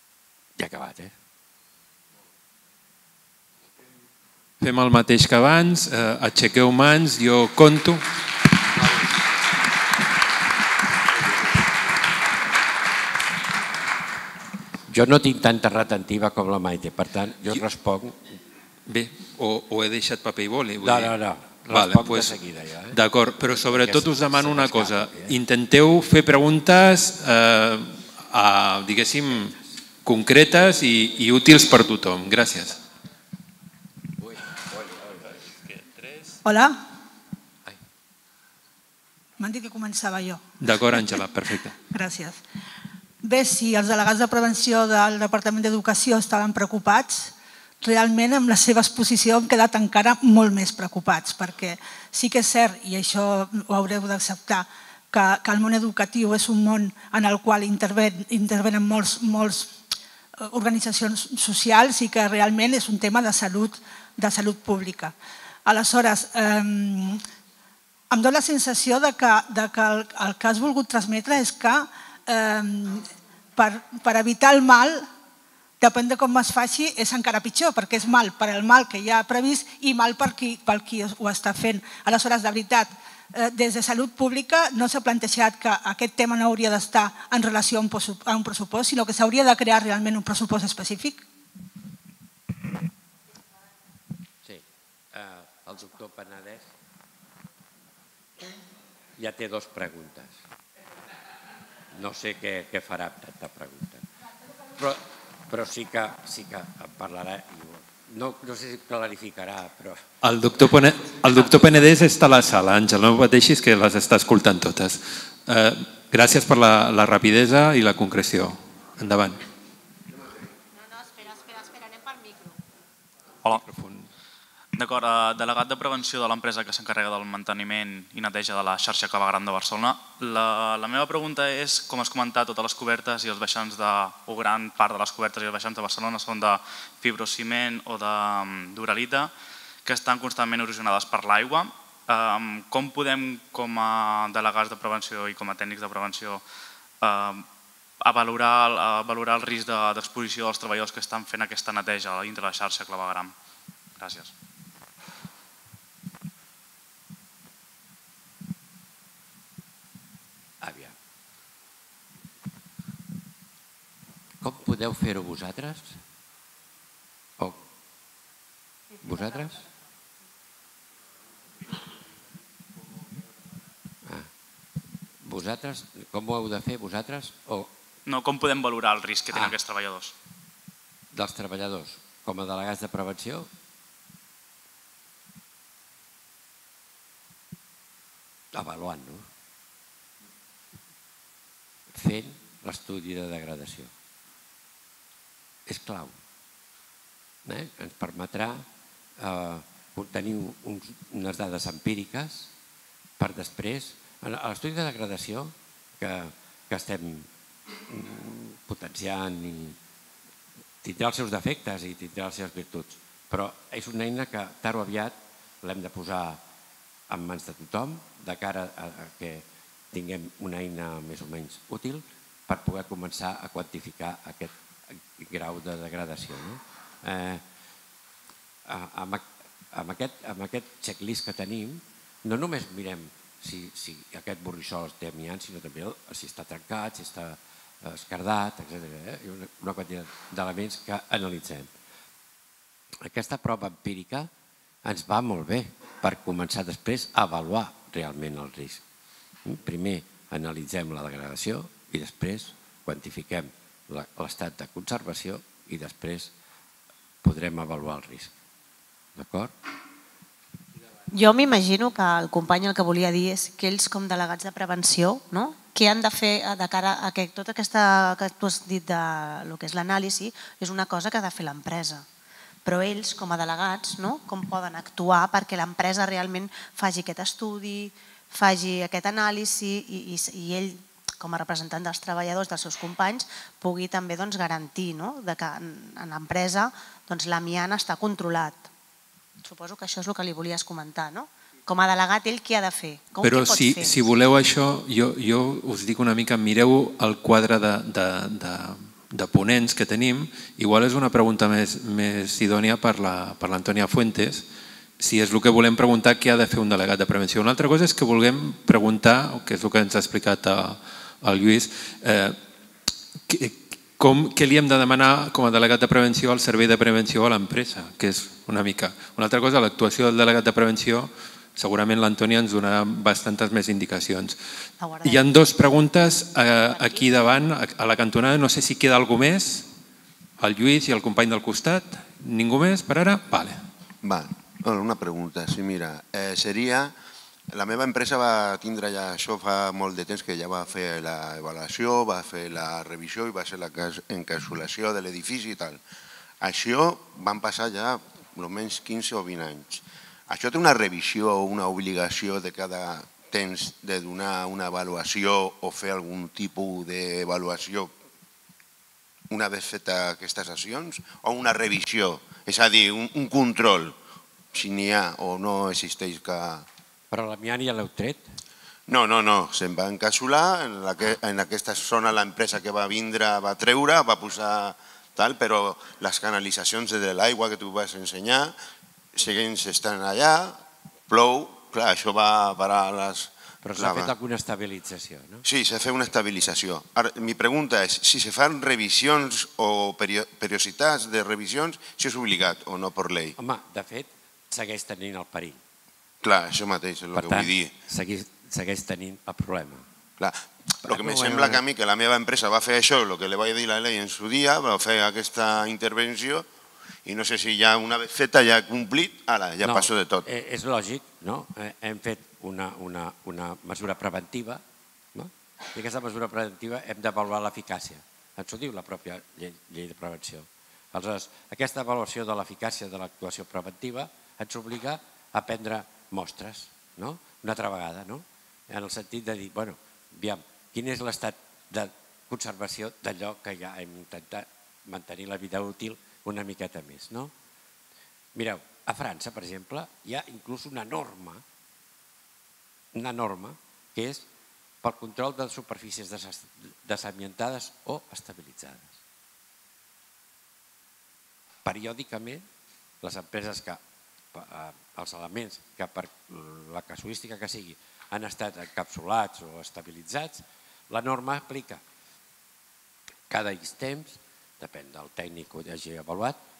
Ja acabat, eh? Fem el mateix que abans, eh, aixequeu mans, jo conto. Jo no tinc tanta retentiva com la Maite, per tant, jo, jo... responc... Bé, o, o he deixat paper i boli? Vull no, no, no. Vale, pues, de seguida ja. Eh? D'acord, però sobretot us demano una cosa. Eh? Intenteu fer preguntes, eh, a, diguéssim, concretes i, i útils per tothom. Gràcies. Hola. M'han dit que començava jo. D'acord, Àngela, perfecte. Gràcies. Bé, si els delegats de prevenció del Departament d'Educació estaven preocupats, realment amb la seva exposició hem quedat encara molt més preocupats, perquè sí que és cert, i això ho haureu d'acceptar, que, que el món educatiu és un món en el qual interven, intervenen molts, molts eh, organitzacions socials i que realment és un tema de salut, de salut pública. Aleshores, eh, em dóna la sensació de que, de que el, el que has volgut transmetre és que eh, per, per evitar el mal, depèn de com es faci, és encara pitjor, perquè és mal per al mal que ja ha previst i mal per qui, per qui ho està fent. Aleshores, de veritat, eh, des de Salut Pública no s'ha plantejat que aquest tema no hauria d'estar en relació a un pressupost, sinó que s'hauria de crear realment un pressupost específic? Sí. Eh, el doctor Penedès ja té dues preguntes no sé què, què farà amb tanta pregunta. Però, però sí, que, sí que en parlarà i no, no sé si clarificarà, però... El doctor, Pone, el doctor Penedès està a la sala, Àngel, no pateixis que les està escoltant totes. Eh, gràcies per la, la rapidesa i la concreció. Endavant. No, no, espera, espera, espera, anem per micro. Hola. D'acord, eh, delegat de prevenció de l'empresa que s'encarrega del manteniment i neteja de la xarxa Clavegram de Barcelona. La, la meva pregunta és, com has comentat, totes les cobertes i els baixants de, o gran part de les cobertes i els baixants de Barcelona són de fibrociment o d'uralita, que estan constantment erosionades per l'aigua. Um, com podem, com a delegats de prevenció i com a tècnics de prevenció, um, a valorar, a valorar el risc d'exposició de, dels treballadors que estan fent aquesta neteja dintre la xarxa clavegram? Gràcies. Com podeu fer-ho vosaltres? O vosaltres? Ah. Vosaltres, com ho heu de fer vosaltres? O... No, com podem valorar el risc que tenen ah. aquests treballadors? Dels treballadors, com a delegats de prevenció? Avaluant, no? Fent l'estudi de degradació. És clau. Eh? Ens permetrà eh, obtenir uns, unes dades empíriques per després, a l'estudi de degradació que, que estem mm, potenciant i tindrà els seus defectes i tindrà les seves virtuts, però és una eina que tard o aviat l'hem de posar en mans de tothom, de cara a que tinguem una eina més o menys útil per poder començar a quantificar aquest grau de degradació. No? Eh, amb, amb, aquest, amb aquest checklist que tenim, no només mirem si, si aquest borrissol té amiant, sinó també si està trencat, si està escardat, etc. Eh? I una, una quantitat d'elements que analitzem. Aquesta prova empírica ens va molt bé per començar després a avaluar realment el risc. Primer analitzem la degradació i després quantifiquem l'estat de conservació i després podrem avaluar el risc. D'acord? Jo m'imagino que el company el que volia dir és que ells com delegats de prevenció, no? què han de fer de cara a que tota aquesta que tu has dit de lo que és l'anàlisi és una cosa que ha de fer l'empresa. Però ells, com a delegats, no? com poden actuar perquè l'empresa realment faci aquest estudi, faci aquest anàlisi i, i, i ell, com a representant dels treballadors, dels seus companys, pugui també doncs, garantir no? de que en, l'empresa doncs, l'amiant està controlat. Suposo que això és el que li volies comentar, no? Com a delegat, ell què ha de fer? Com Però pot si, fer? si voleu això, jo, jo us dic una mica, mireu el quadre de, de, de, de ponents que tenim, igual és una pregunta més, més idònia per l'Antònia la, per Fuentes, si és el que volem preguntar què ha de fer un delegat de prevenció. Una altra cosa és que vulguem preguntar, que és el que ens ha explicat el Lluís, eh, com, què li hem de demanar com a delegat de prevenció al servei de prevenció a l'empresa, que és una mica. Una altra cosa, l'actuació del delegat de prevenció, segurament l'Antònia ens donarà bastantes més indicacions. Hi han dues preguntes eh, aquí davant, a la cantonada, no sé si queda algú més, el Lluís i el company del costat. Ningú més per ara? Vale. Val. Una pregunta, sí, mira, eh, seria... La meva empresa va tindre ja, això fa molt de temps que ja va fer l'avaluació, va fer la revisió i va ser la encapsulació de l'edifici i tal. Això van passar ja almenys 15 o 20 anys. Això té una revisió o una obligació de cada temps de donar una avaluació o fer algun tipus d'avaluació una vegada feta aquestes accions o una revisió, és a dir, un, control, si n'hi ha o no existeix cap però l'amiant ja l'heu tret? No, no, no, se'n va encapsular, en, la que, en aquesta zona l'empresa que va vindre va treure, va posar tal, però les canalitzacions de l'aigua que tu vas ensenyar seguint estan allà, plou, clar, això va parar les... Però s'ha fet alguna estabilització, no? Sí, s'ha fet una estabilització. Ara, mi pregunta és, si se fan revisions o periodicitats de revisions, si és obligat o no per llei? Home, de fet, segueix tenint el perill. Clar, això mateix és el per que tant, vull dir. Segueix, segueix tenint el problema. Clar, el que me sembla que a mi que la meva empresa va fer això, el que li vaig dir la llei en su dia, va fer aquesta intervenció i no sé si ja una vegada feta, ja complit, ara ja no, passo de tot. Eh, és lògic, no? Eh, hem fet una, una, una mesura preventiva no? i aquesta mesura preventiva hem d'avaluar l'eficàcia. Ens ho diu la pròpia llei, llei de prevenció. Aleshores, aquesta avaluació de l'eficàcia de l'actuació preventiva ens obliga a prendre mostres, no? una altra vegada, no? en el sentit de dir, bueno, aviam, quin és l'estat de conservació d'allò que ja hem intentat mantenir la vida útil una miqueta més. No? Mireu, a França, per exemple, hi ha inclús una norma, una norma que és pel control de superfícies desambientades o estabilitzades. Periòdicament, les empreses que els elements que per la casuística que sigui han estat encapsulats o estabilitzats, la norma aplica cada X temps, depèn del tècnic que ho hagi avaluat,